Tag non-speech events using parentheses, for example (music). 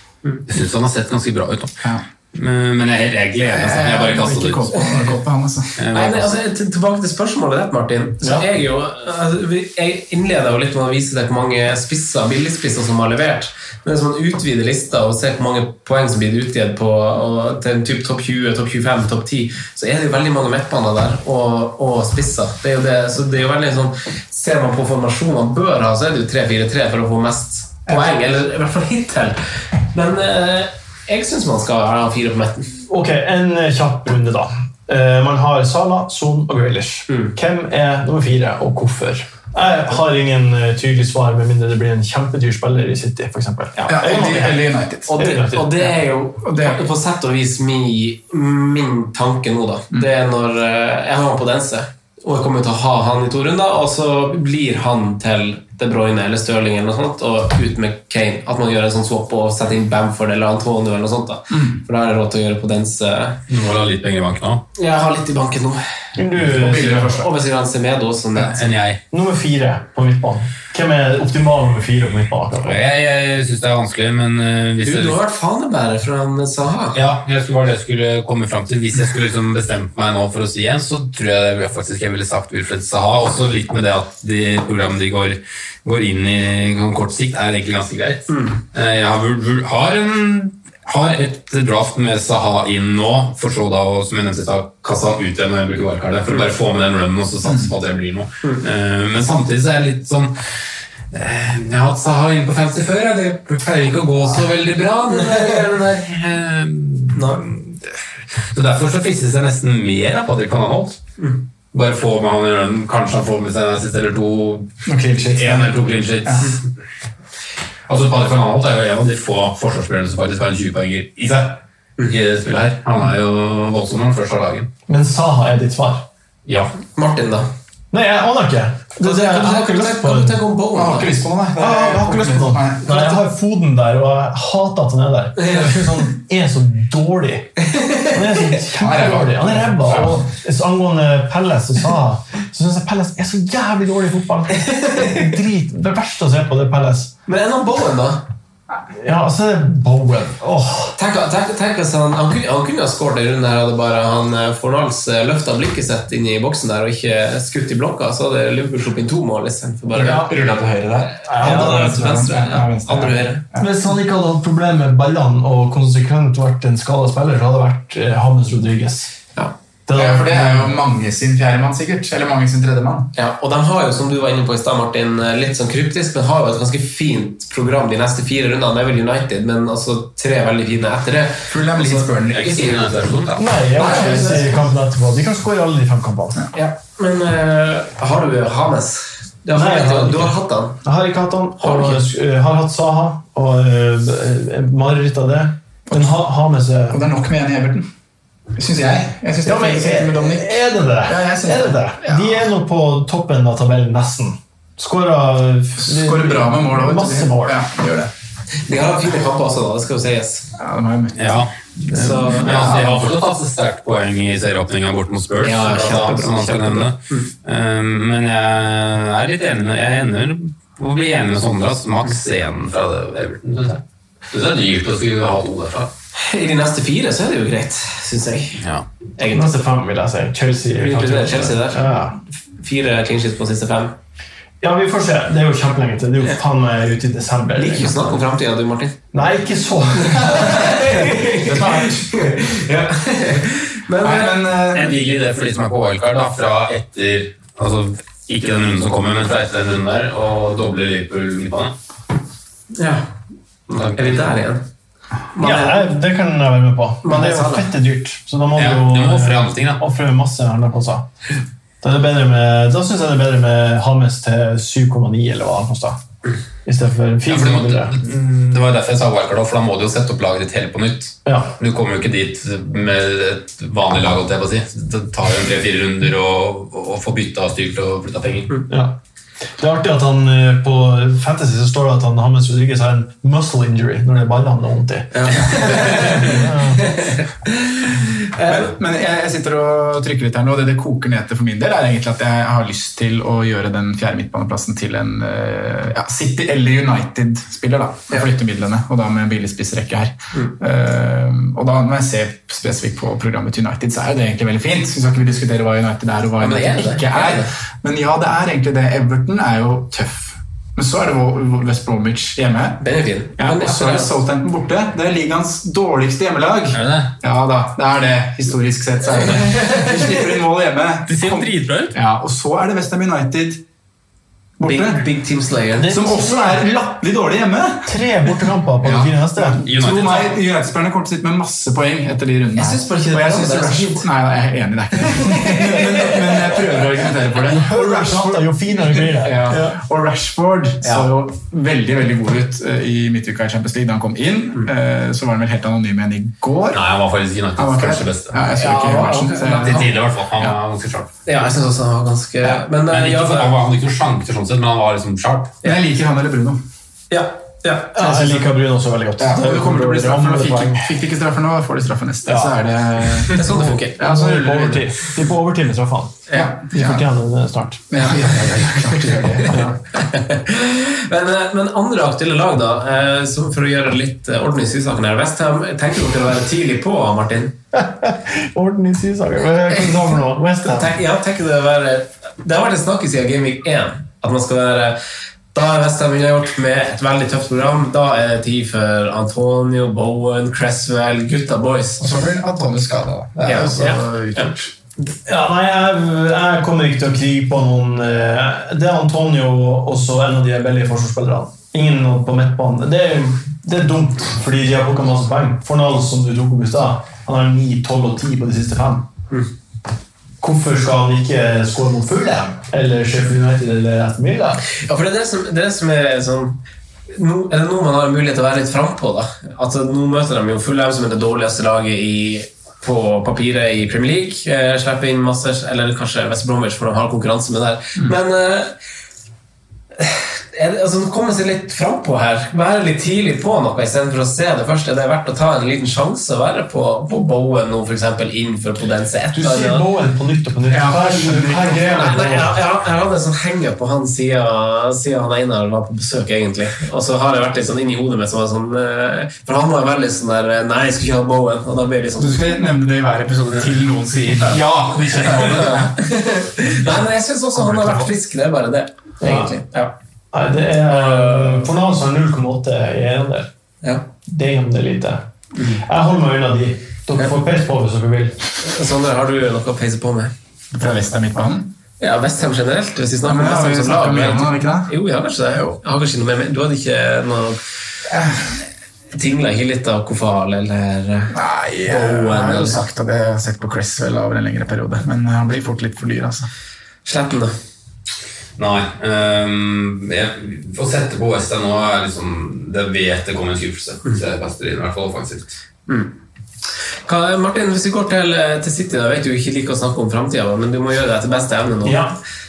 det. Jeg syns han har sett ganske bra ut. Da. Men men jeg er helt jeg gleder meg. altså. Jeg bare kastet det Eh, ikke ut. kåt på han, kåt på han, altså. Nei, men, altså, til- tilbake til spørsmålet ditt, Martin. Så Ja. jeg, jo, altså, vi- jeg innleda jo litt med å vise deg hvor mange spisser, billigspisser som har levert. Men hvis man utvider lista og ser hvor mange poeng som blir utgitt på, og, til en typ topp 20, topp 25, topp 10, så er det jo veldig mange midtbaner der og, og spisser. Det er jo det, så det er jo veldig sånn, Ser man på formasjonen man bør ha, så er det jo 3-4-3 for å få mest poeng. Eller i hvert fall hittil. Men eh, jeg syns man skal ha fire på midten. Ok, en eh, kjapp runde da. Eh, man har Sala, Son og Grealish. Hvem er nummer fire, og hvorfor? Jeg har ingen eh, tydelig svar, med mindre det blir en kjempedyr spiller i City. For eksempel. Ja, eller- eller United. Og det, og det er jo og det er på sett og vis min, min tanke nå, da. Mm. Det er når eh, jeg har han på Dense, og jeg kommer til å ha han i to runder, og så blir han til De Bruyne eller Stirling eller noe sånt, og ut med Kane. At man gjør en sånn swap og setter inn Bamford eller Antonio eller noe sånt. da Mm. For da har jeg råd til å gjøre på Dense. Du må ha litt penger i banken òg. Jeg har litt i banken nå. Og billigere forslag. Og hvis jeg har en Semedo også nett. Enn jeg. Nummer fire på midtbanen. Hvem er optimal nummer fire på midtbanen? Jeg, jeg syns det er vanskelig, men eh, hvis Du, jeg- du har vært fanebærer fra han Saha. Ja, jeg skulle, var det jeg skulle komme fram til. Hvis jeg skulle liksom bestemt meg nå for å si en, så tror jeg det faktisk jeg ville sagt Wilfred Saha. Også litt med det at de programmene de går, går inn i på kort sikt, er egentlig ganske greit. Eh, Jeg har, vur- vur- har, en, har et draft med Saha inn nå, for så da å, som jeg nevnte, ta kassa ut igjen når jeg bruker varekartet. For å bare få med den runnen og så satse på at det blir noe. Eh, Men samtidig så er jeg litt sånn eh, jeg har hatt Saha inn på 50 før. ja. Det pleier ikke å gå så veldig bra. Den der, den der, eh, så Derfor så fristes jeg nesten mer av Patrick Van Anholt. Bare få med han i runden. Kanskje han får med seg en assist eller to. En eller to clean sheets. Altså Patrick Van Anholt er jo en av de få forsvarsspillerne som faktisk har en 20-poenger i seg. I det spillet her Han er jo voldsom når han først har dagen. Men Saha er ditt svar. Ja. Martin, da? Nei, jeg aner ikke. Det, det, jeg har ikke lyst på den. Jeg har ikke lyst på noe, nei. Ah, jeg har ikke lyst på noe. Nei, jeg har Foden der, og jeg hater at han er sånn- der. Jeg synes han er så dårlig. Han er så (laughs) kjempedårlig. Han er ræva. Og så angående Pelles og Saha, så syns jeg Pelles er så jævlig dårlig i fotball. Drit. Det verste å se på, det er Pelles. Men enn han Bowen, da? Ja, altså det er Bowen. Åh. Tenk, tenk, tenk hvis han, han, kunne, han kunne ha skåret en runde her hadde bare han eh, Fornals løfta blikket sitt inn i boksen der og ikke skutt i blokka, så hadde Liverpool sluppet inn to mål istedenfor bare Ja. Rulla til høyre der. Ja, Ja, da, det er til venstre. Ja, andre høyre. Hvis han ikke hadde hatt problemer med ballene og konsekvent vært en skada spiller, så hadde det vært eh, James Rodriguez. Ja, for det er jo mange sin fjerdemann, sikkert. Eller mange sin tredjemann. Ja, og de har jo, som du var inne på i stad, Martin, litt sånn kryptisk, men har jo et ganske fint program de neste fire rundene. Det er vel United, men altså tre veldig fine etter det. Fulham, Leeds, Burnley. Jeg er ikke sikker på at det er sånn, da. Nei, jeg Nei, vil det- si kampen etterpå. De kan skåre alle de fem kampene. Ja, men eh, har du Hames? Det har Nei, jeg har du, du har hatt han. Jeg har ikke hatt han. Har du Og, eh, har hatt Saha og eh, eh, mareritt av det. Men ha, ha med seg Og det er nok med en i Everton. Syns jeg. Jeg synes det Ja, er men fint eh, å sitte med Dominic. Er det det? Ja, jeg synes er det, det? De er nå på toppen av tabellen, nesten. Skåra Skårer bra med mål også, vet du. Masse mål. Ja, de gjør det. De har hatt fine kamper også, da. Det skal jo sies. Ja, de har jo møtt Ja. Så, Men altså, de har fortsatt hatt et sterkt poeng i serieåpninga bort mot Spurs. Ja, Mm. blant kjempebra, annet, som man skal nevne. Um, Men jeg er litt enig med Jeg ender på å bli enig med Sondre. ass. Maks én fra det Everton. synes jeg. Synes Det er dyrt å skulle ha to derfra. I de neste fire så er det jo greit, syns jeg. Ja. Egentlig. Neste fem, vil jeg si. Chelsea. Vi inkluderer Chelsea der. Ja. Fire clean sheets på siste fem. ja, vi får se. Det er jo kjempelenge til. Det er jo faen meg ute i desember. Jeg liker ikke å snakke om framtida, du, Martin. Nei, ikke (laughs) så ja. men, men, En digg idé for de som er på wildcard, da, fra etter Altså ikke den runden som kommer, men fra etter den runden der, og doble Liverpool midtbane. Ja. Er vi der igjen? Ja, jeg- det kan jeg være med på. Men det er jo fette dyrt. Så da må Ja, du du jo må offre andre ting, da. offre masse andre plasser. Da, er det bedre med- da syns jeg det er bedre med Hames til 7,9 eller hva han kosta. I stedet for Ja, for 4 du må, det var jo derfor jeg sa wildcard, for da må du jo sette opp laget ditt helt på nytt. Ja. Du kommer jo ikke dit med et vanlig lag, holdt jeg på å si. Det tar jo tre-fire runder og, og få bytta og styrt og flytta penger. Ja. Det er artig at han eh, på Fantasy så står det at han Hames Rodriguez har en muscle injury når det er ballene han har vondt i. Men, men jeg, jeg sitter og trykker litt her nå. og Det det koker ned til for min del, er egentlig at jeg har lyst til å gjøre den fjerde midtbaneplassen til en eh, ja, City eller United-spiller. da, og Flytte midlene, og da med en billigspissrekke her. Mm. Eh, og da når jeg ser spesifikt på programmet til United, så er jo det egentlig veldig fint. Vi skal ikke vi diskutere hva United er og hva Ja, men det er United det. ikke Det er er. det. Men ja, det er egentlig det. Everton er jo tøff. Men så er det Wo- West Bromwich hjemme. Den er fin. Ja, og så er det Southampton borte. Det er ligaens dårligste hjemmelag. Er det det? Ja da, det er det. Historisk sett så er det det. (laughs) De slipper inn mål hjemme. De ser jo dritbra ut. Ja, Og så er det Westham United Big, borte, big Team Slayer. som også er latterlig dårlig hjemme. Tre bortekamper på de fire neste. Tro meg, United-spillerne kommer til å sitte med masse poeng etter de rundene. Jeg synes bare ikke det Og er jeg bra, synes det er så (laughs) Rashford- Nei, jeg er enig, det er ikke det. Men, men, men jeg prøver å argumentere for det. høyere prater, jo finere blir det. Ja. Og Rashford så Ja. jo veldig veldig god ut eh, i midtuka i Champions League da han kom inn. Eh, Så var han vel helt anonym igjen i går. Nei, han var faktisk Uniteds Han var ikke kanskje det? beste. Ja, jeg så ikke hele matchen. så jeg- Til tidligere, i hvert fall. Han var ganske sharp. Ja, jeg synes også han var ganske Men, Men, eh, ikke, ja, for han var- han hadde ikke noen sjanser, sånn sett, men han var liksom sharp. Jeg liker han eller Bruno. Ja, ja. Ja, jeg liker Bruno også veldig godt. Ja, og det kommer til å bli straff. nå. Ramler Fikk, poeng. fikk de ikke straffer nå, får de straffer neste. Ja. Så er det Det er sånn det funker. Ja, så ruller på det videre. overtid. De er på overtid med straffene. Ja. De fortjener det snart. Ja, ja, ja, ja, klart det gjør det. men, eh, men andre aktuelle lag, da, eh, som for å gjøre litt eh, orden i sysaken her Westham tenker dere å være tidlig på, Martin? Orden i sysaker. Hva er det du har for noe? West Ham. Tenk, ja, tenker det, å være, det har vært en snakk i siden Game Week 1 at man skal være da er Westham unnagjort med et veldig tøft program. Da er det tid for Antonio, Bowen, Cresswell, gutta boys. Og så blir Antonio skada. Det er Ja, jo så ja, ja. Ja, nei, jeg, jeg kommer ikke til å krige på noen eh, Det er Antonio og så en av de billige forsvarsspillerne. Ingen nå på midtbanen. Det, er- det er dumt, fordi de har plukka masse poeng. Fornal, som du tok opp i stad, han har 9, 12 og 10 på de siste fem. Hvorfor skal han ikke skåre mot Fulham eller Sheffield United eller Aston Villa? Ja, for det er det som, det er det som er sånn nå, Er det nå man har mulighet til å være litt frampå, da? At nå møter de jo Fulham, som er det dårligste laget i, på papiret i Premier League. Eh, slipper inn masse Eller kanskje West Bromwich, for de har konkurranse med der. Men eh, er det, altså, komme seg litt frampå her. Være litt tidlig på noe istedenfor å se det først. Er det verdt å ta en liten sjanse å være på, på Bowen nå, f.eks., innenfor Podense? Du sier Bowen på nytt og på nytt. Hva er hva er greia Nei, med nei, Bowen? jeg, jeg, jeg hadde en sånn henger på han siden, siden han Einar var på besøk, egentlig. Og så har jeg vært litt sånn inni hodet mitt som var sånn eh, For han var veldig sånn der eh, Nei, jeg skulle ikke ha Bowen. Og da ble jeg litt sånn Du skal nevne det i hver episode til noen sier ja. vi kjenner på det. Nei, men jeg syns også han har vært frisk. Det er bare det, egentlig. Ja. Nei, det er eh, Fornal som har 0,8 i eierandel. Ja. Det er om det er lite. Jeg holder meg unna de. Dere får pels på hvis dere vil. Sondre, har du noe å peise på med? Fra Vestheim midtbanen? Ja, Westham generelt. Hvis vi snakker Ja, om men det har Westham vi som snakket lag. om men- igjen, har vi ikke Jo, jeg har kanskje det. Jeg har kanskje noe mer Du hadde ikke noe Tingla ikke litt av Kofal eller Nei, jeg Bowen? har jo eller- sagt at jeg har sett på Cresswell over en lengre periode, men han blir fort litt for dyr, altså. Sletten, da. Nei. ehm, jeg, å sette på West Ham nå er liksom Det vet det kommer en skuffelse. Så jeg kaster det inn, i hvert fall offensivt. Hva, Martin, hvis vi går til, eh, til City, da vet du ikke liker å snakke om framtida, men du må gjøre det etter beste evne nå. Ja.